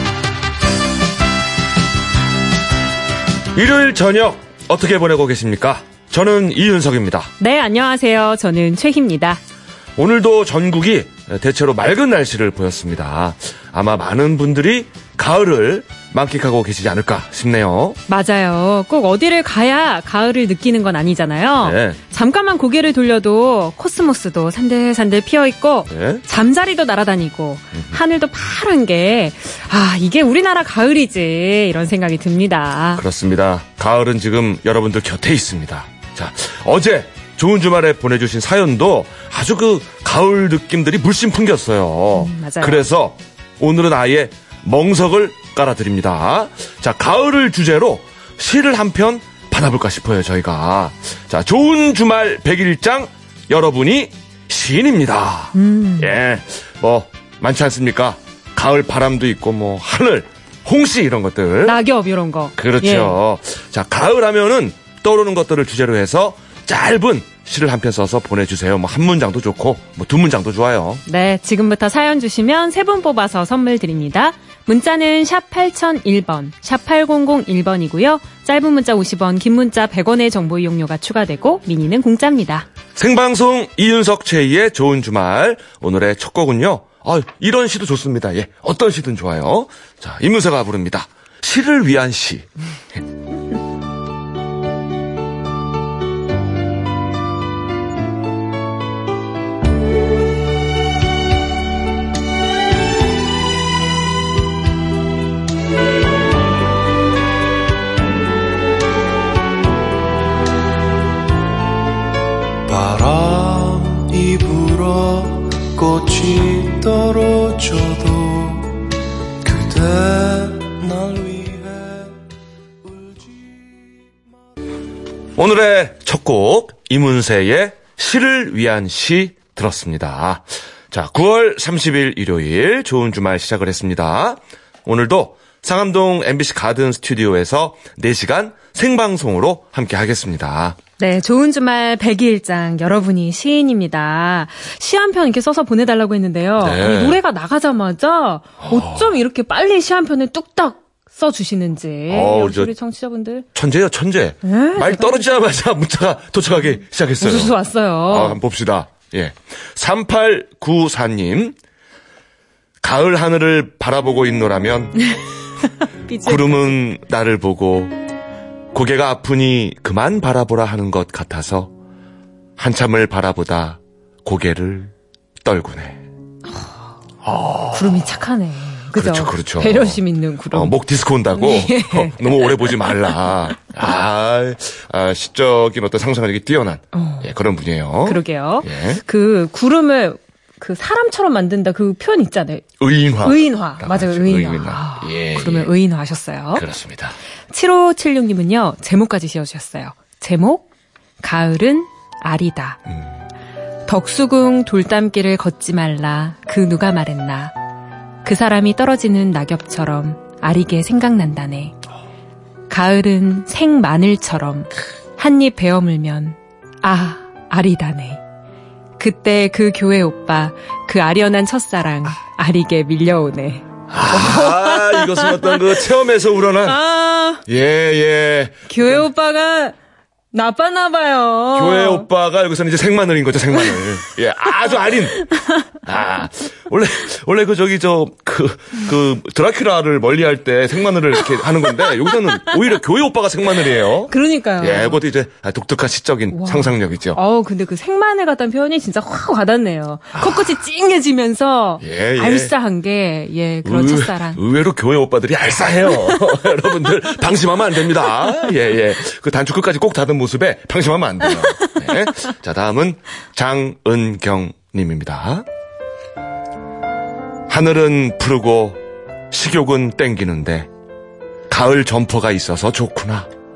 일요일 저녁 어떻게 보내고 계십니까? 저는 이윤석입니다. 네, 안녕하세요. 저는 최희입니다. 오늘도 전국이 대체로 맑은 날씨를 보였습니다. 아마 많은 분들이 가을을 만끽하고 계시지 않을까 싶네요. 맞아요. 꼭 어디를 가야 가을을 느끼는 건 아니잖아요. 네. 잠깐만 고개를 돌려도 코스모스도 산들산들 피어 있고 네. 잠자리도 날아다니고 하늘도 파란 게 아, 이게 우리나라 가을이지 이런 생각이 듭니다. 그렇습니다. 가을은 지금 여러분들 곁에 있습니다. 자, 어제 좋은 주말에 보내주신 사연도 아주 그 가을 느낌들이 물씬 풍겼어요. 음, 맞아요. 그래서 오늘은 아예 멍석을 깔아드립니다. 자, 가을을 주제로 시를 한 편 받아볼까 싶어요, 저희가. 자, 좋은 주말 백일장 여러분이 시인입니다. 음. 예, 뭐, 많지 않습니까? 가을 바람도 있고, 뭐, 하늘, 홍씨 이런 것들. 낙엽 이런 거. 그렇죠. 자, 가을 하면은 떠오르는 것들을 주제로 해서 짧은 시를 한 편 써서 보내주세요. 뭐 한 문장도 좋고, 뭐 두 문장도 좋아요. 네, 지금부터 사연 주시면 세 분 뽑아서 선물 드립니다. 문자는 샵 8001번, 샵 8001번이고요. 짧은 문자 50원, 긴 문자 100원의 정보 이용료가 추가되고 미니는 공짜입니다. 생방송 이윤석 최희의 좋은 주말. 오늘의 첫 곡은요. 아, 이런 시도 좋습니다. 예. 어떤 시든 좋아요. 자, 이문세가 부릅니다. 시를 위한 시. 꽃이 떨어져도 그대 날 위해 오늘의 첫 곡, 이문세의 시를 위한 시 들었습니다. 자, 9월 30일 일요일 좋은 주말 시작을 했습니다. 오늘도 상암동 MBC 가든 스튜디오에서 4시간 생방송으로 함께 하겠습니다. 네, 좋은 주말 100일장 여러분이 시인입니다. 시 한 편 이렇게 써서 보내달라고 했는데요. 네. 아니, 노래가 나가자마자 어쩜 이렇게 빨리 시 한 편을 뚝딱 써주시는지 어, 우리 청취자분들 천재요, 천재. 네, 말 떨어지자마자 문자가 도착하기 시작했어요. 우수수 왔어요. 아, 한번 봅시다. 예. 3894님. 가을 하늘을 바라보고 있노라면. 구름은 나를 보고 고개가 아프니 그만 바라보라 하는 것 같아서 한참을 바라보다 고개를 떨구네. 구름이 착하네. 그죠? 그렇죠, 그렇죠. 배려심 있는 구름. 어, 목 디스코 온다고 어, 너무 오래 보지 말라. 아, 아 시적인 어떤 상상력이 뛰어난 예, 그런 분이에요. 그러게요. 예. 그 구름을 그 사람처럼 만든다 그 표현 있잖아요. 의인화. 의인화. 맞아요. 하죠. 의인화. 의인화. 아, 예, 구름을 예. 의인화 하셨어요. 그렇습니다. 7576님은요, 제목까지 씌워주셨어요. 제목, 가을은 알이다. 음. 덕수궁 돌담길을 걷지 말라. 그 누가 말했나. 그 사람이 떨어지는 낙엽처럼 아리게 생각난다네. 가을은 생마늘처럼 한 입 베어 물면, 아, 아리다네. 그때 그 교회 오빠, 그 아련한 첫사랑, 아리게 밀려오네. 아, 이것은 어떤 그 체험에서 우러난 아, 예, 예. 교회 오빠가 나빠나 봐요. 교회 오빠가 여기서는 이제 생마늘인 거죠, 생마늘. 예, 아주 아린. 아, 원래, 원래 그 저기 저, 그, 그, 드라큘라를 멀리 할 때 생마늘을 이렇게 하는 건데, 여기서는 오히려 교회 오빠가 생마늘이에요. 그러니까요. 예, 그것도 이제 독특한 시적인 와. 상상력이죠. 어우, 근데 그 생마늘 같다는 표현이 진짜 확 와닿네요. 코끝이 찡해지면서 아. 예, 예. 알싸한 게, 예, 그런 의- 첫사랑. 의외로 교회 오빠들이 알싸해요. 여러분들 방심하면 안 됩니다. 예, 예. 그 단추 끝까지 꼭 닫은 모습에 방심하면 안 돼요. 네. 자, 다음은 장은경 님입니다. 하늘은 푸르고 식욕은 땡기는데 가을 점퍼가 있어서 좋구나.